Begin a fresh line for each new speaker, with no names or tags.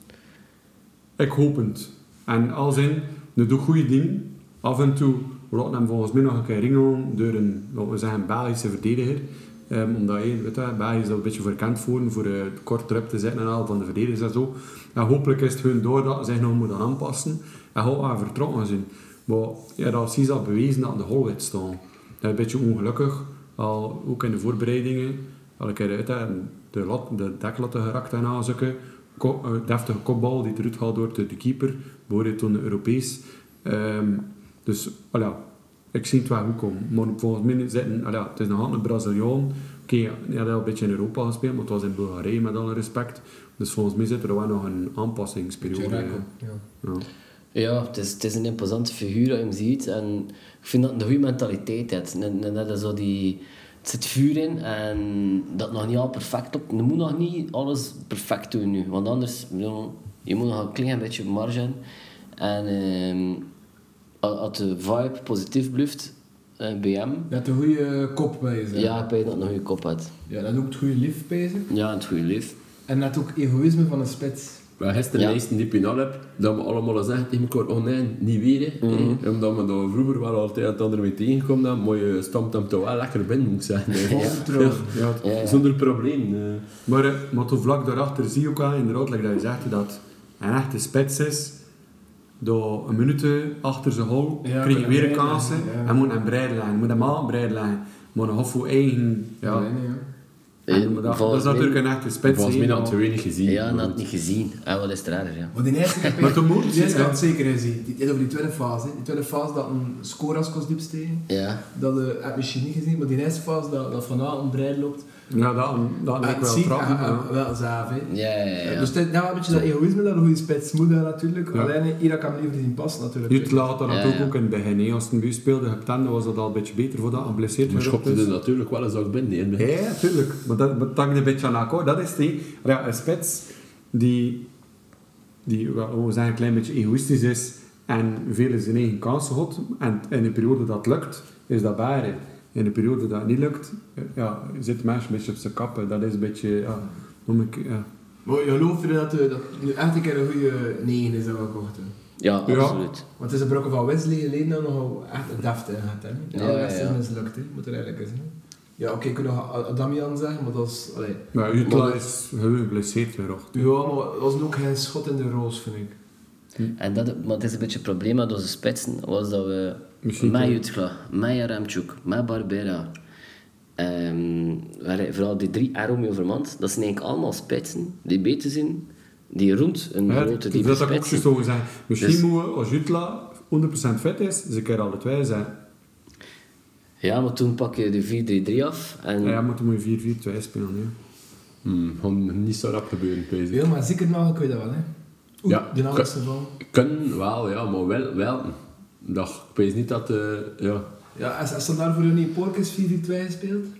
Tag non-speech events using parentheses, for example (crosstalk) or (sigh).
ik hoop het. En al zijn, de doet goede dingen. Af en toe we laten hem volgens mij nog een keer ringen door een, laten we zeggen, Belgische verdediger. Ehm, omdat je, weet je, België is daar een beetje verkend voor, voor eh, kort erop te zetten en al van de verdedigers en zo. En hopelijk is het hun door dat ze zich nog moeten aanpassen. En gaat maar vertrokken zijn. Maar ja, dat is al bewezen dat aan de holwit staan. Dat is een beetje ongelukkig. Al, ook in de voorbereidingen. Al een keer uit hè, de, lat, de deklatten gerakt en aanzoeken. Ko, eh, deftige kopbal die eruit gaat door de, de keeper. Behoorde toen de Europees. Ehm, dus voilà, ik zie het wel goed komen. Maar volgens mij zitten... Voilà, het is nog altijd een Braziliaan. Oké, ja, hij had al een beetje in Europa gespeeld, maar het was in Bulgarije met alle respect. Dus volgens mij zit er wel nog een aanpassingsperiode. eh.
Tjurako, ja.
Ja.
Ja, het is, het is een imposante figuur dat je hem ziet. En ik vind dat het een goede mentaliteit heeft. Net, net- net als zo die, het zit vuur in en dat nog niet al perfect op. Je moet nog niet alles perfect doen nu. Want anders, ja, je moet nog een klein beetje marge hebben. En ehm, als als de vibe positief blijft eh, bij hem,
Dat de goede kop bij
ja,
zijn.
ja ik weet dat nog een kop uit.
ja, dat ook het goede lief bij zijn.
Ja, het goede lief.
En dat ook egoïsme van een spits.
Maar gisteren
Ja.
ja. die pinaal heb, dat we allemaal zeggen tegen elkaar, oh nee, niet weer. hè. Omdat we daar vroeger wel altijd het andere mee tegenkomen, dan, maar je stampt hem toch wel lekker binnen, moet ik (laughs) zeggen. hè.
Vol vertrouwen.
Ja, het-
Ja, ja.
Zonder probleem. eh.
Maar, eh, maar toen vlak daarachter zie je ook aan, inderdaad, like dat je zegt, dat een echte spits is. Door een minuut achter zijn hol
Ja,
kreeg je
kan
weer een
hem breid
kans.
leggen, ja.
En moet hem breid leggen, moet hem aan breid leggen. Maar een hof voor eigen. Ja.
Nee, nee, ja.
En
Eh,
maar dat, dat
volgens
is natuurlijk
mij-
een echte spits.
Volgens
hè,
mij
maar-
hadden we weinig gezien.
Ja, en dat had niet gezien. En wat is er erger, ja.
Maar die eerste keer...
Maar toen moet-
Die eerste keer had zeker gezien. Die, die over die tweede fase. hè. Die tweede fase dat een score als kost diep steken.
Ja.
Dat eh, heb je misschien niet gezien, maar die eerste fase dat, dat vanavond breid loopt. ah,
Ja, dat, dat lijkt wel
ziet,
trappen.
en- en-
ja.
en wel zaaf, hè.
Ja, ja, ja.
Dus dat, dat een beetje dat egoïsme dat een goede spits moet hebben, natuurlijk.
Ja.
Alleen eh, hier kan hem liever zien passen natuurlijk.
Niet later, dat
Ja,
ook,
ja.
ook in het begin. hè. Als het een buurt speelde, op tanden was dat al een beetje beter voordat hij blesseerd
Maar
werd.
schopte er natuurlijk wel een zak binnen hè, in het begin.
Ja, natuurlijk. Maar dat, dat hangt een beetje aan akkoord. Dat is die. Ja, een spits die, die wel, laten we zeggen, een klein beetje egoïstisch is en vele zijn eigen kansen had. En in de periode dat lukt, is dat waar. In de periode dat niet lukt, ja, zit mensen een beetje op zijn kappen. Dat is een beetje, ja, noem ik, ja.
Maar je gelooft erin dat, eh, dat nu echt een keer een goede 9 is dat we gekocht hebben.
Ja,
Ja.
absoluut.
Want het is een brokken van Wesley geleden dat nogal echt een daft in gaat. Hè?
Ja,
Ja, de rest
ja, ja.
is mislukt, hè? moet er eigenlijk eens. Hè? Ja, oké, ik kan nog Damian zeggen, maar dat is. Allee,
Ja, Utla is gewoon geblesseerd weer. hoor.
ja, maar dat was ook geen schot in de roos, vind ik.
En dat, maar het is een beetje het probleem met onze spitsen, was dat we
Misschien
met
wel.
Jutgla, met Jaramchuk, met Barbera, ehm, waar- vooral die drie en Romeo Vermand, dat zijn eigenlijk allemaal spitsen die beter zijn, die rond een
Ja,
grote
dus
diepe
dat had ik ook
spits
zo
zijn.
gezegd. Misschien
Dus-
moeten we, als Jutla 100% fit is, ze kunnen alle twee zijn.
Hmm. Ja, maar toen pak je de 4-3-3 af en...
Ja, maar dan moet je 4-4-2 spelen. Ja.
Hmm, gewoon niet zo rap gebeuren, pees ik.
Heel maar zeker nagel kun je dat wel, hè? Oeh,
Ja.
die nagel is ervan.
Kunnen wel, ja, maar wel, wel. Dag, ik weet niet dat, eh, ja.
Ja, als, als dan daar voor jou niet Porkes 4-2 speelt.